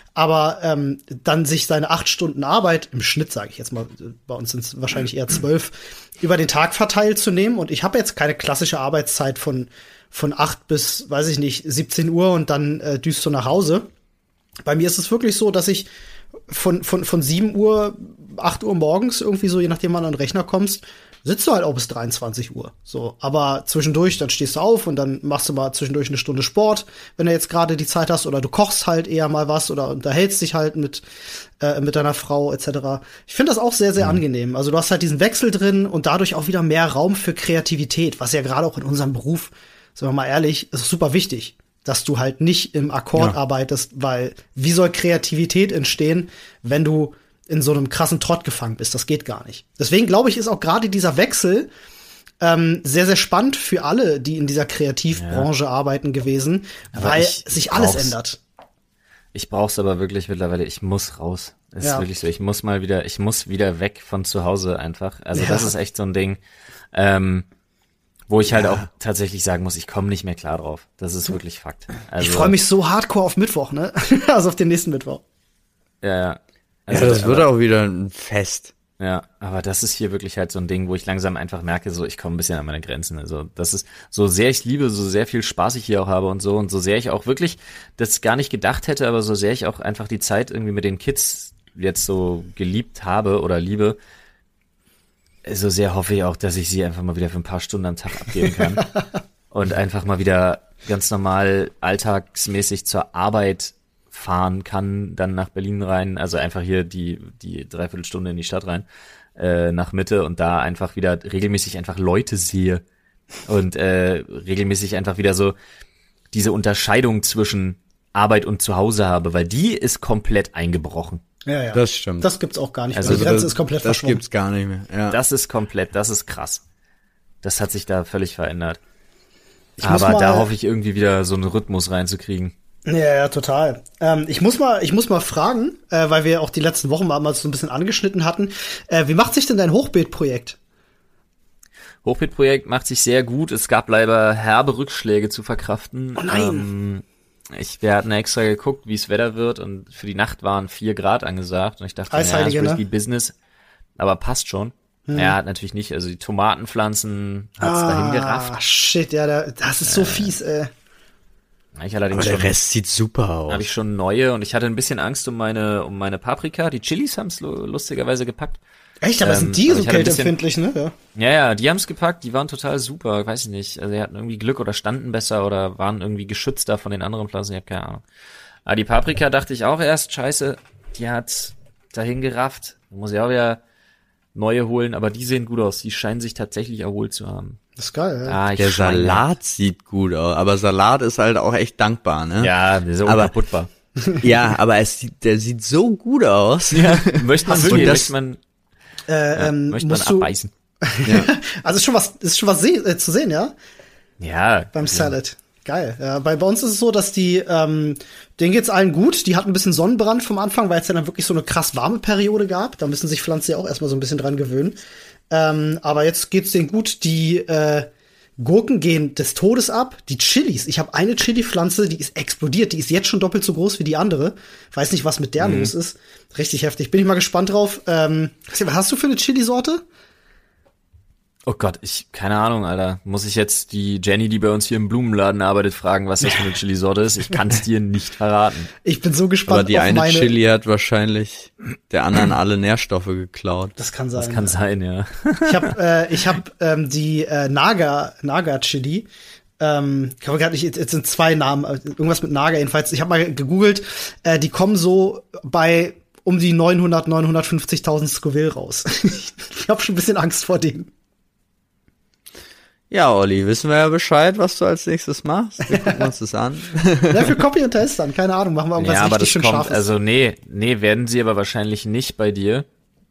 Aber ähm, dann sich seine acht Stunden Arbeit, im Schnitt sage ich jetzt mal, bei uns sind es wahrscheinlich eher zwölf, über den Tag verteilt zu nehmen. Und ich habe jetzt keine klassische Arbeitszeit von von acht bis, weiß ich nicht, 17 Uhr und dann äh, düst du nach Hause. Bei mir ist es wirklich so, dass ich von, von, von 7 Uhr, 8 Uhr morgens irgendwie so, je nachdem wann an den Rechner kommst, sitzt du halt auch bis 23 Uhr. So, aber zwischendurch, dann stehst du auf und dann machst du mal zwischendurch eine Stunde Sport, wenn du jetzt gerade die Zeit hast, oder du kochst halt eher mal was oder unterhältst dich halt mit, äh, mit deiner Frau etc. Ich finde das auch sehr, sehr mhm. angenehm. Also du hast halt diesen Wechsel drin und dadurch auch wieder mehr Raum für Kreativität, was ja gerade auch in unserem Beruf sind wir mal ehrlich, ist super wichtig. dass du halt nicht im Akkord ja. arbeitest, weil wie soll Kreativität entstehen, wenn du in so einem krassen Trott gefangen bist? Das geht gar nicht. Deswegen glaube ich, ist auch gerade dieser Wechsel ähm, sehr, sehr spannend für alle, die in dieser Kreativbranche ja. arbeiten gewesen, aber weil sich alles ändert. Ich brauch's aber wirklich mittlerweile, ich muss raus. Es ja. ist wirklich so, ich muss mal wieder, ich muss wieder weg von zu Hause einfach. Also das ist echt so ein Ding. Ähm, wo ich halt ja. auch tatsächlich sagen muss, ich komme nicht mehr klar drauf. Das ist wirklich Fakt. Also, ich freue mich so hardcore auf Mittwoch, ne? also auf den nächsten Mittwoch. Ja, ja. Also, ja, das wird auch wieder ein Fest. Ja, aber das ist hier wirklich halt so ein Ding, wo ich langsam einfach merke, so ich komme ein bisschen an meine Grenzen. Also das ist so sehr ich liebe, so sehr viel Spaß ich hier auch habe und so und so sehr ich auch wirklich das gar nicht gedacht hätte, aber so sehr ich auch einfach die Zeit irgendwie mit den Kids jetzt so geliebt habe oder liebe, so sehr hoffe ich auch, dass ich sie einfach mal wieder für ein paar Stunden am Tag abgeben kann und einfach mal wieder ganz normal alltagsmäßig zur Arbeit fahren kann, dann nach Berlin rein, also einfach hier die, die Dreiviertelstunde in die Stadt rein, äh, nach Mitte und da einfach wieder regelmäßig einfach Leute sehe und äh, regelmäßig einfach wieder so diese Unterscheidung zwischen Arbeit und Zuhause habe, weil die ist komplett eingebrochen. Ja, ja. Das stimmt. Das gibt's auch gar nicht mehr. Also die Grenze das, ist komplett Das gibt's gar nicht mehr. Ja. Das ist komplett, das ist krass. Das hat sich da völlig verändert. Ich Aber da hoffe ich irgendwie wieder so einen Rhythmus reinzukriegen. Ja, ja, total. Ähm, ich muss mal, ich muss mal fragen, äh, weil wir auch die letzten Wochen mal, mal so ein bisschen angeschnitten hatten. Äh, wie macht sich denn dein Hochbeetprojekt? Hochbeetprojekt macht sich sehr gut. Es gab leider herbe Rückschläge zu verkraften. Oh nein. Ähm, ich, wir hatten extra geguckt, wie es Wetter wird und für die Nacht waren vier Grad angesagt und ich dachte, ja, das ne? die Business, aber passt schon. Hm. Ja, natürlich nicht. Also die Tomatenpflanzen hat's ah, dahin gerafft. Shit, ja, das ist so äh, fies, ey. Ich allerdings aber der schon, Rest sieht super aus. Habe ich schon neue und ich hatte ein bisschen Angst um meine um meine Paprika. Die Chilis haben's lustigerweise gepackt. Echt, aber ähm, sind die so kälteempfindlich, ne? Ja. ja, ja, die haben's gepackt, die waren total super, weiß ich nicht. Also die hatten irgendwie Glück oder standen besser oder waren irgendwie geschützter von den anderen Pflanzen, ich habe keine Ahnung. Aber die Paprika dachte ich auch erst, scheiße, die hat's dahin gerafft. Muss ich auch wieder neue holen, aber die sehen gut aus. Die scheinen sich tatsächlich erholt zu haben. Das ist geil, ja. Ah, der Salat sieht gut aus, aber Salat ist halt auch echt dankbar, ne? Ja, der ist aber, unkaputtbar. ja, aber es sieht, der sieht so gut aus. Ja, möchte man wirklich, möchte man äh, ja, ähm, möchte man abbeißen. ja. Also ist schon was, ist schon was seh äh, zu sehen, ja? Ja. Beim Salad. Geil. Ja, bei, bei uns ist es so, dass die, ähm, denen geht's allen gut. Die hatten ein bisschen Sonnenbrand vom Anfang, weil es dann wirklich so eine krass warme Periode gab. Da müssen sich Pflanzen ja auch erstmal so ein bisschen dran gewöhnen. Ähm, aber jetzt geht's denen gut. Die äh, Gurken gehen des Todes ab. Die Chilis. Ich habe eine Chili-Pflanze, die ist explodiert. Die ist jetzt schon doppelt so groß wie die andere. Weiß nicht, was mit der mhm. los ist. Richtig heftig. Bin ich mal gespannt drauf. Ähm, was hast du für eine Chili-Sorte? Oh Gott, ich, keine Ahnung, Alter. Muss ich jetzt die Jenny, die bei uns hier im Blumenladen arbeitet, fragen, was das für eine Chili-Sorte ist? Ich kann es dir nicht verraten. Ich bin so gespannt. Aber die eine meine... Chili hat wahrscheinlich der anderen alle Nährstoffe geklaut. Das kann sein. Das kann ja. sein, ja. Ich habe äh, ich hab, ähm, die äh, Naga, Naga Chili. Ähm, ich habe gerade nicht, jetzt sind zwei Namen, irgendwas mit Naga jedenfalls. Ich habe mal gegoogelt, äh, die kommen so bei um die 900, 950.000 Scoville raus. ich habe schon ein bisschen Angst vor denen. Ja, Olli, wissen wir ja Bescheid, was du als nächstes machst. Wir gucken uns das an. ja, für Copy und Test dann, keine Ahnung, machen wir irgendwas ja, aber richtig das schön kommt, Scharfes. Also nee, nee, werden sie aber wahrscheinlich nicht bei dir,